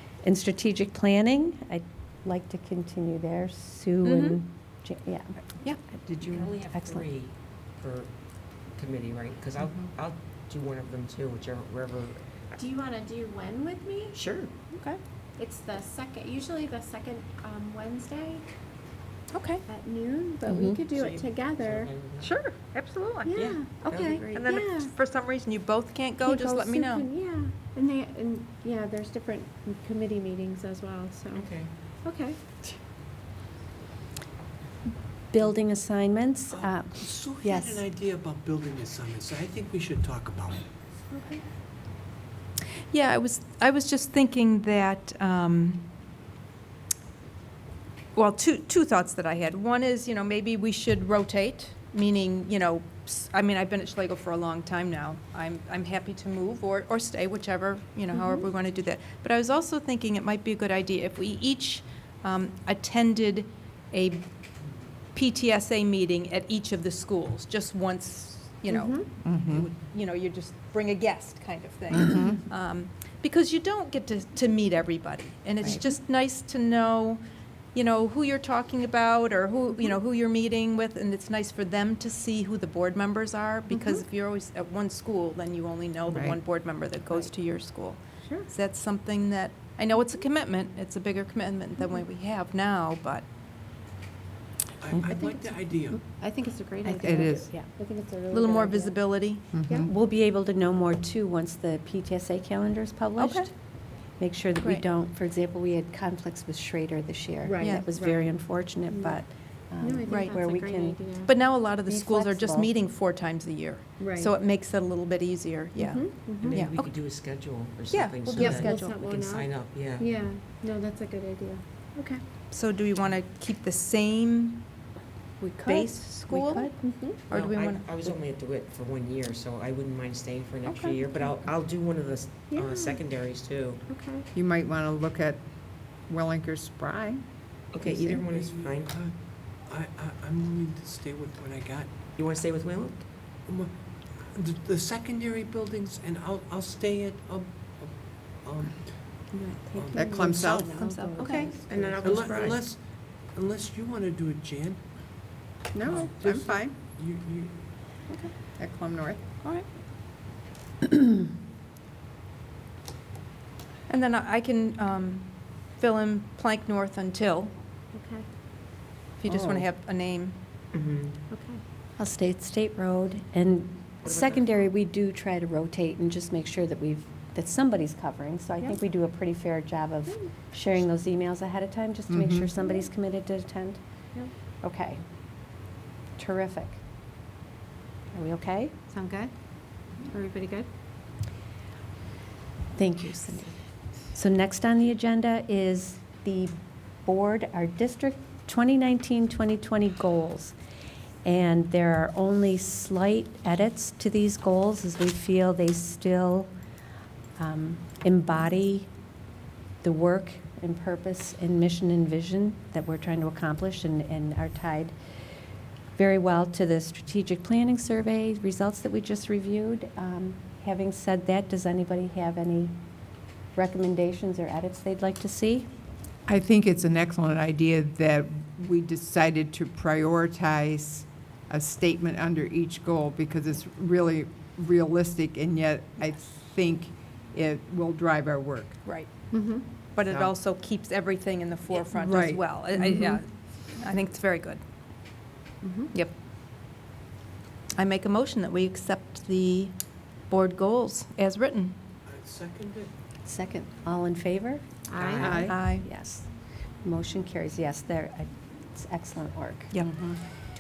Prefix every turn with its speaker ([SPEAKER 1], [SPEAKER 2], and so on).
[SPEAKER 1] And strategic planning, I'd like to continue there, Sue
[SPEAKER 2] Mm-hmm.
[SPEAKER 3] Mhm.
[SPEAKER 1] and, Ja- yeah.
[SPEAKER 4] Did you
[SPEAKER 1] Yeah,
[SPEAKER 4] only have
[SPEAKER 1] excellent.
[SPEAKER 4] three per committee, right? Because I'll,
[SPEAKER 3] Mm-hmm.
[SPEAKER 4] I'll do one of them too, whichever, wherever.
[SPEAKER 2] Do you want to do when with me?
[SPEAKER 4] Sure.
[SPEAKER 3] Okay,
[SPEAKER 2] It's the second, usually the second um, Wednesday
[SPEAKER 3] okay.
[SPEAKER 2] at noon, but we
[SPEAKER 3] Mm-hmm.
[SPEAKER 1] Mhm.
[SPEAKER 2] could do it
[SPEAKER 4] So you-
[SPEAKER 2] together.
[SPEAKER 3] Sure, absolutely.
[SPEAKER 2] Yeah,
[SPEAKER 4] that'd be
[SPEAKER 2] okay,
[SPEAKER 4] great.
[SPEAKER 3] And then
[SPEAKER 2] yeah.
[SPEAKER 3] if for some reason you both can't go,
[SPEAKER 2] Can't
[SPEAKER 3] just
[SPEAKER 2] go,
[SPEAKER 3] let me
[SPEAKER 2] Sue
[SPEAKER 3] know.
[SPEAKER 2] can- Yeah, and they, and, yeah, there's different committee meetings as well, so,
[SPEAKER 4] Okay.
[SPEAKER 2] okay.
[SPEAKER 1] Building assignments, uh,
[SPEAKER 5] Sue had
[SPEAKER 1] yes.
[SPEAKER 5] an idea about building assignments, I think we should talk about it.
[SPEAKER 3] Yeah, I was, I was just thinking that, um, well, two, two thoughts that I had. One is, you know, maybe we should rotate, meaning, you know, s- I mean, I've been at Schlegel for a long time now. I'm, I'm happy to move or, or stay, whichever, you know, however we
[SPEAKER 2] Mm-hmm.
[SPEAKER 3] want to do that. But I was also thinking it might be a good idea if we each um, attended a PTSA meeting at each of the schools, just once, you know, you would- you know, you just bring a guest kind of thing. Um, Because you don't get to, to meet everybody, and it's
[SPEAKER 1] Right.
[SPEAKER 3] just nice to know, you know, who you're talking about, or who, you know, who you're meeting with, and it's nice for them to see who the board members are, because if you're always at one school, then you only know the one board member that goes to your school.
[SPEAKER 2] Sure.
[SPEAKER 3] So that's something that, I know it's a commitment, it's a bigger commitment than what we have now, but
[SPEAKER 5] I, I like the idea.
[SPEAKER 2] I think it's a great
[SPEAKER 1] I
[SPEAKER 2] idea.
[SPEAKER 1] think
[SPEAKER 6] It is.
[SPEAKER 1] Yeah.
[SPEAKER 2] I think it's a really
[SPEAKER 3] a little
[SPEAKER 2] good
[SPEAKER 3] more
[SPEAKER 2] idea.
[SPEAKER 3] visibility.
[SPEAKER 2] Yeah.
[SPEAKER 1] We'll be able to know more too, once the PTSA calendar is
[SPEAKER 3] Okay.
[SPEAKER 1] published. Make sure that we
[SPEAKER 3] Great.
[SPEAKER 1] don't, for example, we had conflicts with Schrader this year.
[SPEAKER 2] Right. Mm-hmm.
[SPEAKER 3] Yeah.
[SPEAKER 1] That was very unfortunate, but. um,
[SPEAKER 2] No, I think
[SPEAKER 3] Right.
[SPEAKER 2] that's
[SPEAKER 1] where
[SPEAKER 2] a
[SPEAKER 1] we
[SPEAKER 2] great
[SPEAKER 1] can-
[SPEAKER 2] idea.
[SPEAKER 3] But now a lot of the
[SPEAKER 1] Be
[SPEAKER 3] schools are just
[SPEAKER 1] flexible.
[SPEAKER 3] meeting four times a year.
[SPEAKER 2] Right.
[SPEAKER 3] So it makes it a little bit easier, yeah.
[SPEAKER 2] Mhm, mhm.
[SPEAKER 4] And
[SPEAKER 3] Yeah,
[SPEAKER 4] Maybe we
[SPEAKER 3] okay.
[SPEAKER 4] could do a schedule or
[SPEAKER 3] Yeah,
[SPEAKER 4] something
[SPEAKER 3] we'll
[SPEAKER 4] so
[SPEAKER 3] do a
[SPEAKER 2] Yeah,
[SPEAKER 4] that
[SPEAKER 2] we'll
[SPEAKER 3] schedule.
[SPEAKER 2] set
[SPEAKER 4] we
[SPEAKER 2] one
[SPEAKER 4] can sign up, yeah.
[SPEAKER 2] Yeah, no, that's a good idea. Okay.
[SPEAKER 3] So do we want to keep the same
[SPEAKER 1] We could.
[SPEAKER 3] base
[SPEAKER 1] We
[SPEAKER 3] school?
[SPEAKER 1] could.
[SPEAKER 2] Mhm.
[SPEAKER 3] Or
[SPEAKER 4] No,
[SPEAKER 3] do we
[SPEAKER 4] I-
[SPEAKER 3] want
[SPEAKER 4] I was only at DeWitt for one year, so I wouldn't mind staying for an extra
[SPEAKER 3] Okay.
[SPEAKER 4] year, but I'll, I'll do one of the s-
[SPEAKER 2] Yeah.
[SPEAKER 4] uh, secondaries too.
[SPEAKER 2] Okay.
[SPEAKER 6] You might want to look at Wellinger Spry.
[SPEAKER 4] Okay, either one is fine.
[SPEAKER 5] uh, I, I, I'm willing to stay with what I got.
[SPEAKER 4] You want to stay with Wayland?
[SPEAKER 5] Um, The, the secondary buildings, and I'll, I'll stay at, um, um,
[SPEAKER 6] At Clem South.
[SPEAKER 3] Clem South,
[SPEAKER 2] Okay.
[SPEAKER 4] And then I'll go
[SPEAKER 5] unless,
[SPEAKER 4] Spry.
[SPEAKER 5] unless, unless you wanna do it, Jan,
[SPEAKER 6] No, I'm fine.
[SPEAKER 5] you, you,
[SPEAKER 6] At Clem North.
[SPEAKER 3] to? All right. And then I I can um, fill in Plank North until,
[SPEAKER 2] Okay,
[SPEAKER 3] if you just want to
[SPEAKER 6] Oh.
[SPEAKER 3] have a name. Mm-hmm.
[SPEAKER 4] Mhm.
[SPEAKER 2] okay.
[SPEAKER 1] I'll stay at State Road. And
[SPEAKER 4] that?
[SPEAKER 1] secondary, we do try to rotate and just make sure that we've, that somebody's covering. So I
[SPEAKER 2] Yeah.
[SPEAKER 1] think we do a pretty fair job of sharing those emails ahead of time, just to make
[SPEAKER 6] Mhm.
[SPEAKER 1] sure somebody's committed to attend.
[SPEAKER 2] Yeah.
[SPEAKER 1] Okay. Terrific. Are we okay?
[SPEAKER 2] Sound good? Everybody good?
[SPEAKER 1] Thank you, Cindy. So next on the agenda is the board, our district 2019-2020 goals. And there are only slight edits to these goals as we feel they still um, embody the work and purpose and mission and vision that we're trying to accomplish and, and are tied very well to the strategic planning survey results that we just reviewed. Um, Having said that, does anybody have any recommendations or edits they'd like to see?
[SPEAKER 6] I think it's an excellent idea that we decided to prioritize a statement under each goal because it's really realistic and yet I think it will drive our work.
[SPEAKER 3] Right.
[SPEAKER 2] Mm-hmm.
[SPEAKER 3] But it
[SPEAKER 6] So-
[SPEAKER 3] also keeps everything in the forefront as
[SPEAKER 6] Right.
[SPEAKER 3] well. I- I- Yeah, I think it's very good.
[SPEAKER 2] Mhm.
[SPEAKER 3] Yep. I make a motion that we accept the board goals as written.
[SPEAKER 5] I uh, second it.
[SPEAKER 1] Second. All in favor?
[SPEAKER 2] Aye.
[SPEAKER 3] Aye.
[SPEAKER 1] Yes. Motion carries, yes, there, it's excellent work,
[SPEAKER 3] Yep.